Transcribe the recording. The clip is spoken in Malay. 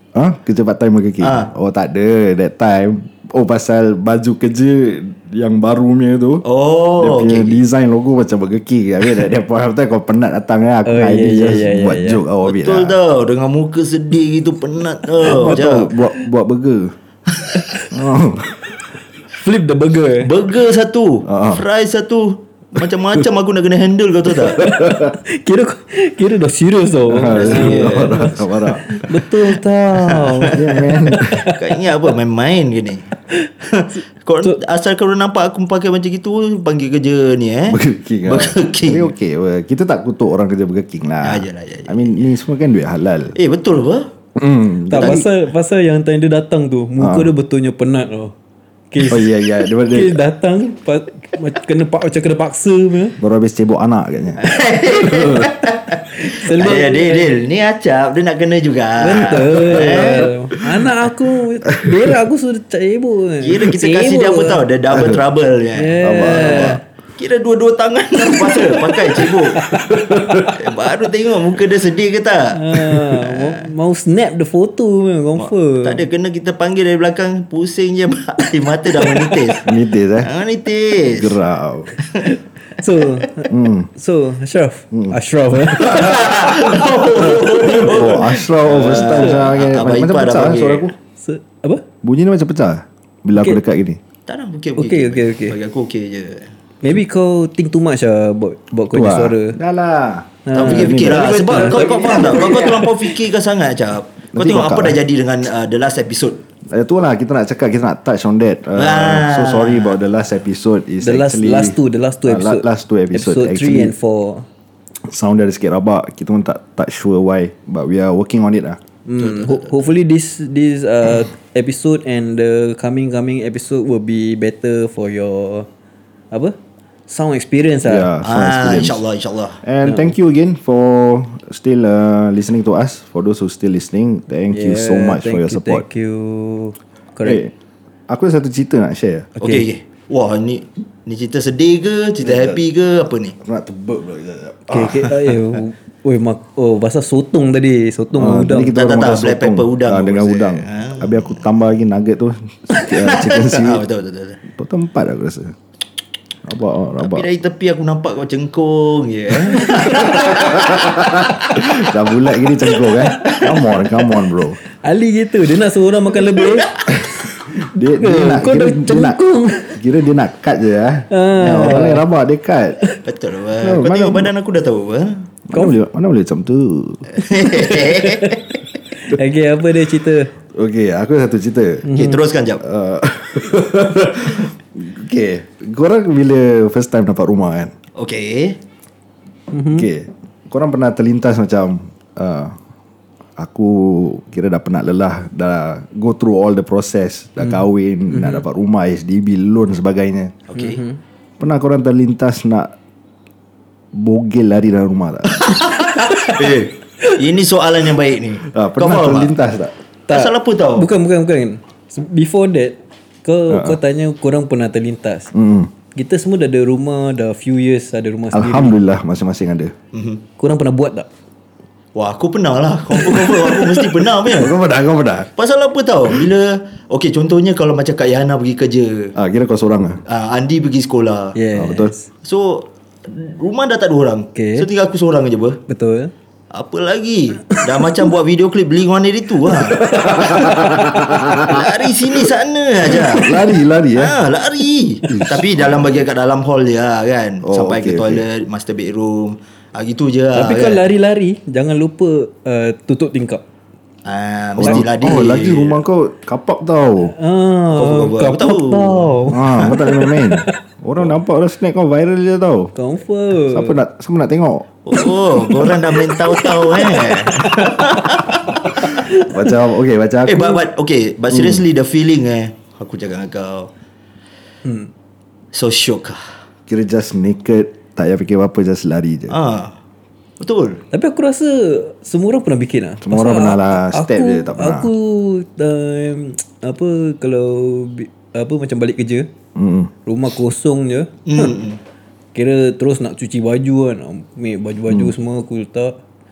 Ha? Kerja part time Burger King Ah. Oh tak ada That time Oh pasal baju kerja Yang baru punya tu Dia Oh, punya okey. okay, design logo macam Burger King I mean at that point of time Kau penat datang lah Aku Oh, oh, ya, yeah, yeah, yeah, just yeah, yeah, buat yeah. joke awal Betul lah tau Dengan muka sedih gitu Penat tau Kau tahu Macam buat, buat burger oh. Flip the burger. Burger eh. satu Fries satu Macam-macam aku nak kena handle Kau tahu tak kira kira dah serius tau. Marah Marah Betul tau. Yeah man Kau ingat apa main-main ke ni kau, Asal kau nampak aku pakai macam gitu Panggil kerja ni eh Burger King lah Burger King. Tapi okay apa. Kita tak kutuk orang kerja Burger King lah Ya, yalah, ya, ya. I mean ni semua kan duit halal Eh betul apa Hmm. tak pasal pasal yang time dia datang tu, muka Ah. dia betulnya penat tau. Okay, Oh ya ya Dia okay dia- datang pa, ma- kena pak macam kena paksa punya. Baru habis cebok anak katnya Eh. Ayah, Selebih Ya, Dil, Dil Ni acap Dia nak kena juga Eh, Betul Anak aku Berak aku sudah cebok Kira kita kasih dia apa eh. tau Dia double trouble ya. Yeah. Abang, abang. Kira dua-dua tangan Pasal pakai cebok Eh, Baru tengok muka dia sedih ke tak ha, mau, mau snap the photo punya, Confirm Tak ada kena kita panggil dari belakang Pusing je Air mata dah menitis Ah, Mitis eh Jangan nitis Gerau So Hmm. So Ashraf Ashraf eh? Oh Ashraf First time saya panggil. Abang Macam Ipar dah pecah eh, Ah, panggil. suara aku so, Apa? Bunyi dia macam pecah Bila aku dekat gini Tak nak okey Okey, okey, okey. Bagi aku okey je. Maybe kau think too much lah Buat, buat kau Tu punya lah. suara Dah lah Ah, tak fikir-fikir lah Sebab kau, kau faham tak Kau, kau terlampau fikirkan sangat Cap Kau Nanti tengok bakar, apa dah jadi dengan uh, The last episode Eh, tu lah kita nak cakap Kita nak touch on that uh, Ah. So sorry about the last episode is The last actually, last two The last two Ah, la- episode Last two episode, Episode 3 actually, and 4 Sound dia ada sikit rabak Kita pun tak tak sure why But we are working on it lah Hmm, ho- hopefully this this uh, episode and the coming coming episode will be better for your apa sound experience lah. Yeah, sound Ah, experience. insyaallah insyaallah. And thank you again for still uh, listening to us. For those who still listening, thank you so Yeah, much for thank your you, support. Thank you. Correct. Eh, aku ada satu cerita nak share. Okay. okay. okay. Wah, ni ni cerita sedih ke, cerita happy ke, apa ni? Aku nak terbuk pula sekejap. Okay, okay. Ah, eh, oh, Oh, mak, oh bahasa sotong tadi. Sotong uh, Ah, udang. tadi kita Tak, orang tak, makan tak, black sotong. pepper udang Ah, tu dengan maksud udang. Habis aku tambah lagi nugget tu. Sikit ah, chicken Ah, seaweed. betul betul betul. Total empat aku rasa. Rabak, ah, Tapi rabak. dari tepi aku nampak kau cengkung je. eh. Dah bulat gini cengkok eh. Come on, come on bro. Ali gitu. Dia nak suruh orang makan lebih. Dia, dia Eh, nak, kau kira, dah dia nak, cengkung. kira dia nak cut je eh. Ah. Orang lain rabak dia cut. betul Oh, lah. Kau mana- tengok badan aku dah tahu eh? apa. Mana boleh, mana boleh macam tu. okay, apa dia cerita? Okay, aku ada satu cerita. Okay, teruskan jap. Uh, okay, korang bila first time dapat rumah kan? Okay. Mm-hmm. Okay, korang pernah terlintas macam uh, aku kira dah penat lelah, dah go through all the process, dah kahwin, mm-hmm. nak dapat rumah, SDB, loan sebagainya. Okay. Pernah korang terlintas nak bogel lari dalam rumah tak? eh, ini soalan yang baik ni. uh, kau pernah faham tak? terlintas tak? Tak. Pasal apa Oh. tau? Bukan, bukan, bukan. Se- Before that, kau Ah. kau tanya korang pernah terlintas. Mm. Kita semua dah ada rumah, dah few years ada rumah sendiri. Alhamdulillah masing-masing ada. Korang pernah buat tak? Wah, aku pernah lah. Confirm-confirm aku mesti pernah punya. Kau pernah, kau pernah. Pasal apa tau? Bila Okay contohnya kalau macam Kak Yana pergi kerja Ah, kira kau seorang lah. uh, Andi pergi sekolah Yes. Ah, betul. So Rumah dah tak ada orang Okay. So tinggal aku seorang je ber Betul. apa lagi Dah macam buat video klip Beli mana dia tu lah Lari sini sana aja. Ah, Lari, lari eh. Ha, lari Tapi dalam bagian kat dalam hall je lah kan Oh, Sampai okay, ke toilet Master bedroom ha, Gitu Ah, je lah Tapi ya. kau lari-lari, jangan lupa uh, tutup tingkap. ha, Orang- Mesti lari Oh lagi rumah kau Kapak tau Ah, Kau- kau- kau kau tahu. tahu. Oh. ha, Kau tak boleh main-main Orang nampak dah snack kau viral je tau Confirm. Siapa nak Siapa nak tengok Oh, korang dah main tahu-tahu eh Macam Okay macam aku Hmm. Eh but, but okay But seriously the feeling eh Aku cakap dengan kau Hmm. So shock ah. Kira just naked Tak payah fikir apa-apa Just lari je ah. Betul Tapi aku rasa semua orang pernah bikin lah. Semua orang pernah lah. Step aku, je tak pernah. Aku um, apa kalau bi- apa macam balik kerja, Mm-mm. rumah kosong je. Hmm. mm. Kira terus nak cuci baju kan. Ambil baju-baju hmm. semua aku letak.